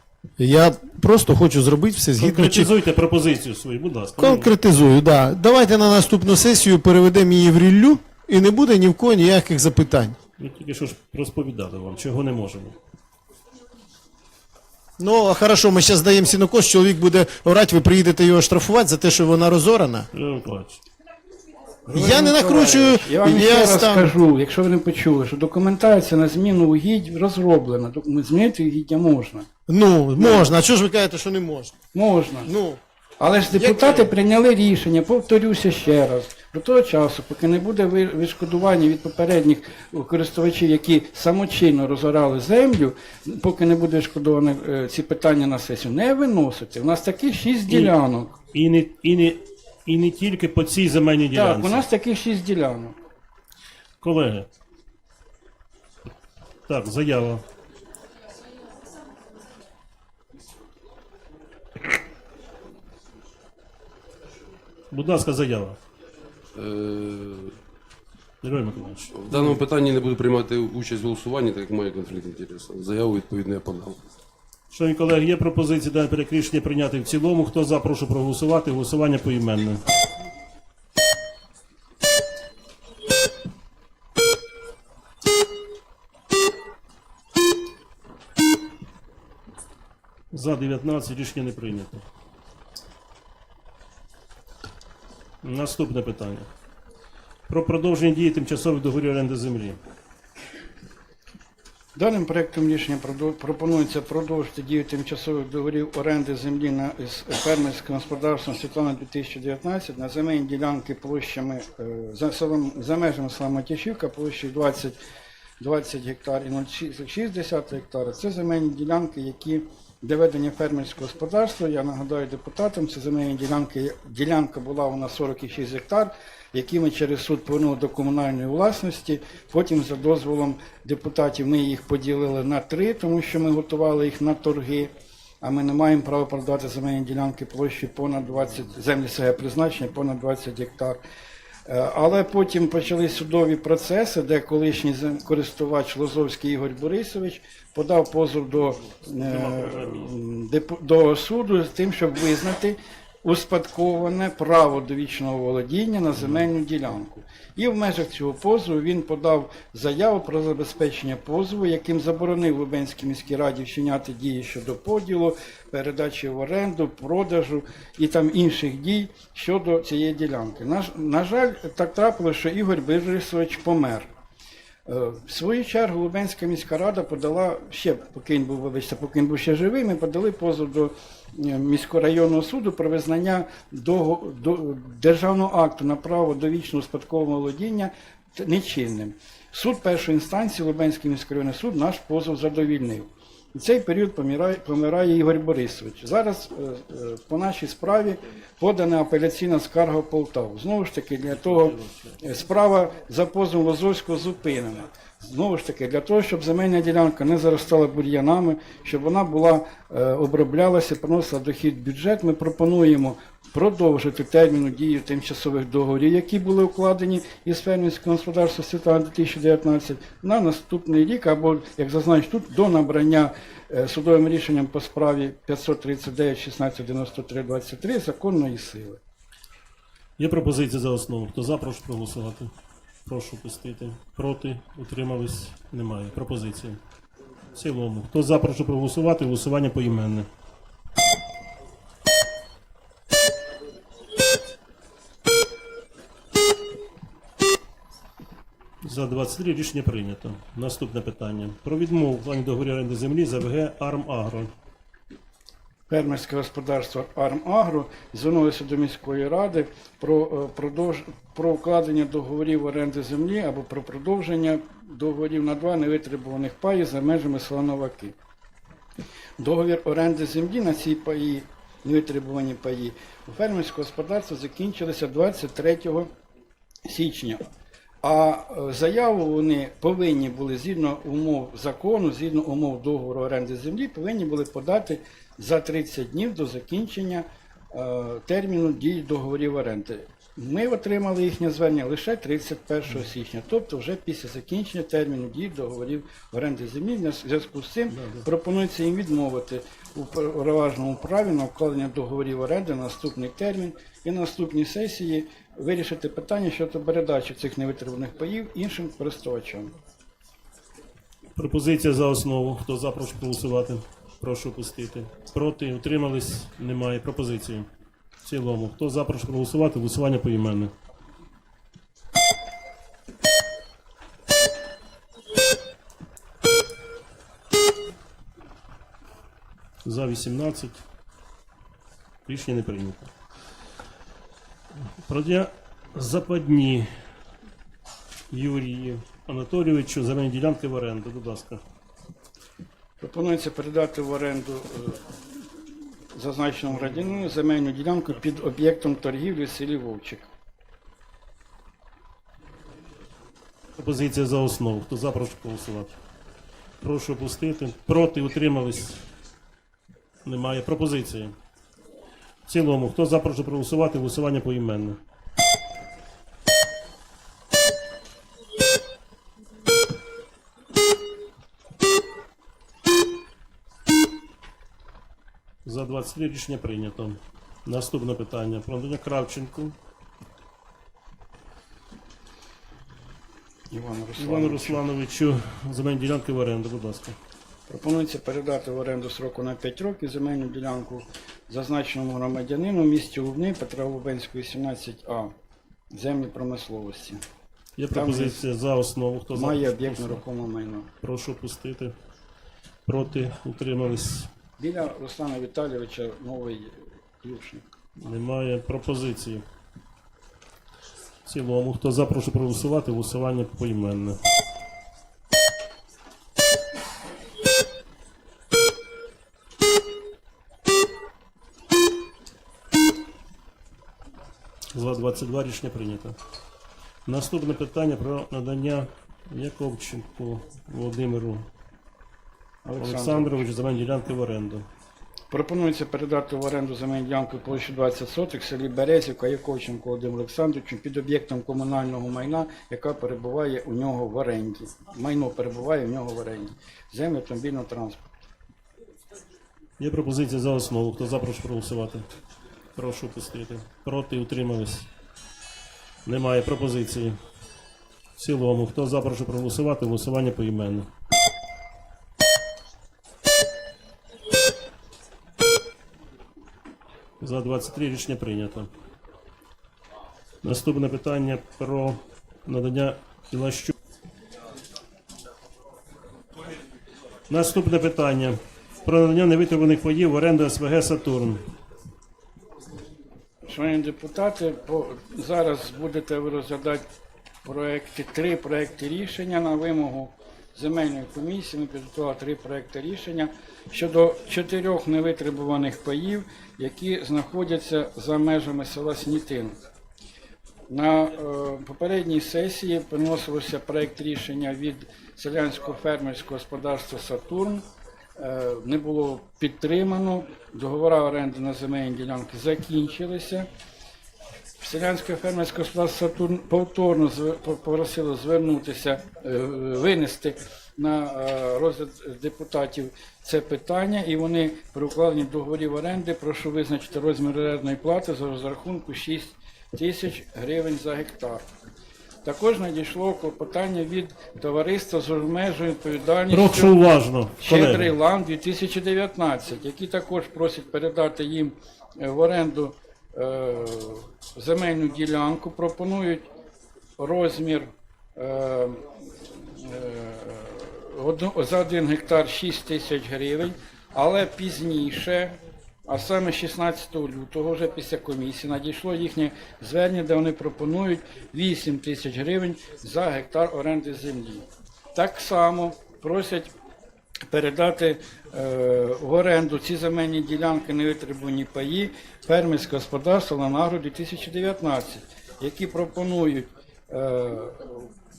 Я просто хочу зробити все згідно Конкретизуйте пропозицію свою, будь ласка. Конкретизую. Да. Давайте на наступну сесію переведемо її в ріллю і не буде ні в кого ніяких запитань. Ми тільки що ж розповідали вам, чого не можемо. Ну, а хорошо, ми зараз даємо сінокос, чоловік буде орати, ви приїдете його штрафувати за те, що вона розорана. Миколаївич, Я не накручую, Я вам ще я раз скажу, якщо ви не почули, що документація на зміну угідь розроблена. Док- Змінити угіддя можна. Ну, можна. А чого ж ви кажете, що не можна? Можна. Ну, Але ж депутати прийняли рішення, повторюся ще раз, до того часу, поки не буде відшкодування від попередніх користувачів, які самочинно розорали землю, поки не буде відшкодовано е, ці питання на сесію, не виносити. У нас таких шість ділянок. і не, і, не, і не тільки по цій земельній ділянці. Так, у нас таких шість ділянок. Колеги. Так, заява. Будь ласка, заява. Е, Григорій Миколаївич. В даному питанні не буду приймати участь в голосуванні, так як маю конфлікт інтересів. Заяву відповідно я подав. Шановні колеги, є пропозиція дане проект рішення прийняти в цілому. Хто за, прошу проголосувати. Голосування поіменне. За 19 рішення не прийнято. Наступне питання. Про продовження дії тимчасових договорів оренди землі. Даним проектом рішення пропонується продовжити дію тимчасових договорів оренди землі на фермерським господарством Світлана 2019 на земельні ділянки площами е, за, за межами села Матяшівка площею 20, 20 гектар і 0,6 гектара. Це земельні ділянки, які для ведення фермерського господарства, я нагадаю депутатам, це земельні ділянки, ділянка була у нас 46 гектар, які ми через суд повернули до комунальної власності. Потім за дозволом депутатів ми їх поділили на три, тому що ми готували їх на торги. А ми не маємо права продати земельні ділянки площі понад 20 землі СГ призначення, понад 20 гектар. Е, Але потім почали судові процеси, де колишній користувач Лозовський Ігор Борисович подав позов до, е, до суду з тим, щоб визнати успадковане право до вічного володіння на земельну ділянку. І в межах цього позову він подав заяву про забезпечення позову, яким заборонив Лубенській міській раді вчиняти дії щодо поділу, передачі в оренду, продажу і там інших дій щодо цієї ділянки. На, на жаль, так трапилося, що Ігор Борисович помер. Е, В свою чергу Лубенська міська рада подала ще, поки він був, вибачте, поки він був ще живий, ми подали позов до міського міськорайонного суду про визнання до, до державного акту на право до вічного спадкового володіння нечинним. Суд першої інстанції, Лубенський міськрайонний суд, наш позов задовільнив. У цей період помирає, помирає Ігор Борисович. Зараз е, е, по нашій справі подана апеляційна скарга Полтаву. Знову ж таки, для того е, справа за позовом Лозовського зупинена. Знову ж таки, для того, щоб земельна ділянка не заростала бур'янами, щоб вона була оброблялася, приносила дохід в бюджет, ми пропонуємо продовжити терміну дії тимчасових договорів, які були укладені із фермерського господарства Світлана 2019 на наступний рік, або, як зазначено тут, до набрання е, судовим рішенням по справі 539 16 93 23 законної сили. Є пропозиція за основу. Хто за, прошу проголосувати. Прошу пустити. Проти, утримались, немає. Пропозиція. В цілому. Хто за, прошу проголосувати. Голосування поіменне. За 23 рішення прийнято. Наступне питання. Про відмову в плані договору оренди землі за ВГ «Армагро». фермерське господарство «Армагро» звернулося до міської ради про, е, продовж... про укладення договорів оренди землі або про продовження договорів на два невитребуваних паї за межами села Новаки. Договір оренди землі на ці паї, невитребувані паї, у фермерського господарства закінчилися 23 січня. А е, заяву вони повинні були згідно умов закону, згідно умов договору оренди землі, повинні були подати за 30 днів до закінчення е, терміну дії договорів оренди. Ми отримали їхнє звернення лише 31 січня, тобто вже після закінчення терміну дії договорів оренди землі. В зв'язку з цим пропонується їм відмовити у переважному праві на укладення договорів оренди на наступний термін і на наступній сесії вирішити питання щодо передачі цих невитриманих паїв іншим користувачам. Пропозиція за основу. Хто за, прошу проголосувати. Прошу пустити. Проти, утримались, немає. Пропозиції. В цілому. Хто за, прошу проголосувати. Голосування поіменне. За 18. Рішення не прийнято. Продя западні Юрію Анатолійовичу земельні ділянки в оренду. Будь ласка. Пропонується передати в оренду е, зазначеному громадянину земельну ділянку під об'єктом торгівлі в селі Вовчик. Пропозиція за основу. Хто за, прошу голосувати. Прошу опустити. Проти, утримались. Немає. Пропозиції. В цілому. Хто за, прошу проголосувати. Голосування поіменно. За 23 рішення прийнято. Наступне питання. Про надання Кравченку Івану. Руслановичу земельні ділянки в оренду. Будь ласка. Пропонується передати в оренду сроку на 5 років земельну ділянку зазначеному громадянину в місті Лубни Петра Лубенського, 18А. Землі промисловості. Є пропозиція за основу. Хто за? Має об'єкт нерухомого майна. Прошу пустити. Проти утримались. Біля Руслана Віталійовича новий ключник. Немає пропозиції. В цілому. Хто за, прошу проголосувати. Голосування поіменне. За 22 рішення прийнято. Наступне питання про надання Яковченку Володимиру Олександровичу земельні ділянки в оренду. Пропонується передати в оренду земельну ділянку площі 20 соток в селі Березівка Яковченко Володимиру Олександровичу під об'єктом комунального майна, яка перебуває у нього в оренді. Майно перебуває у нього в оренді. Землі автомобільного транспорту. Є пропозиція за основу. Хто за, прошу проголосувати. Прошу пустити. Проти утримались. Немає пропозиції. В цілому. Хто за, прошу проголосувати. Голосування поіменно. За 23 рішення прийнято. Наступне питання про надання Хілащу. Наступне питання про надання невитребуваних паїв в оренду СВГ Сатурн. Шановні депутати, зараз будете ви розглядати проекти, три проекти рішення на вимогу земельної комісії. Ми підготували три проекти рішення щодо чотирьох невитребуваних паїв, які знаходяться за межами села Снітин. На е, попередній сесії приносилося проект рішення від селянського фермерського господарства Сатурн. Е, не було підтримано. Договори оренди на земельні ділянки закінчилися. Селянське фермерське господарство Сатурн повторно попросило звернутися, е, винести на е, розгляд депутатів це питання, і вони при укладенні договорів оренди прошу визначити розмір орендної плати за розрахунку 6 тисяч гривень за гектар. Також надійшло клопотання від товариства з обмеженою відповідальністю. Прошу уважно. Щедрий ланд 2019, які також просять передати їм е, в оренду е, земельну ділянку, пропонують розмір е, е, за один гектар 6 тисяч гривень, але пізніше, а саме 16 лютого, вже після комісії, надійшло їхнє звернення, де вони пропонують 8 тисяч гривень за гектар оренди землі. Так само просять передати е, в оренду ці земельні ділянки невитребувані паї фермерського господарства Ланагро 2019, які пропонують е,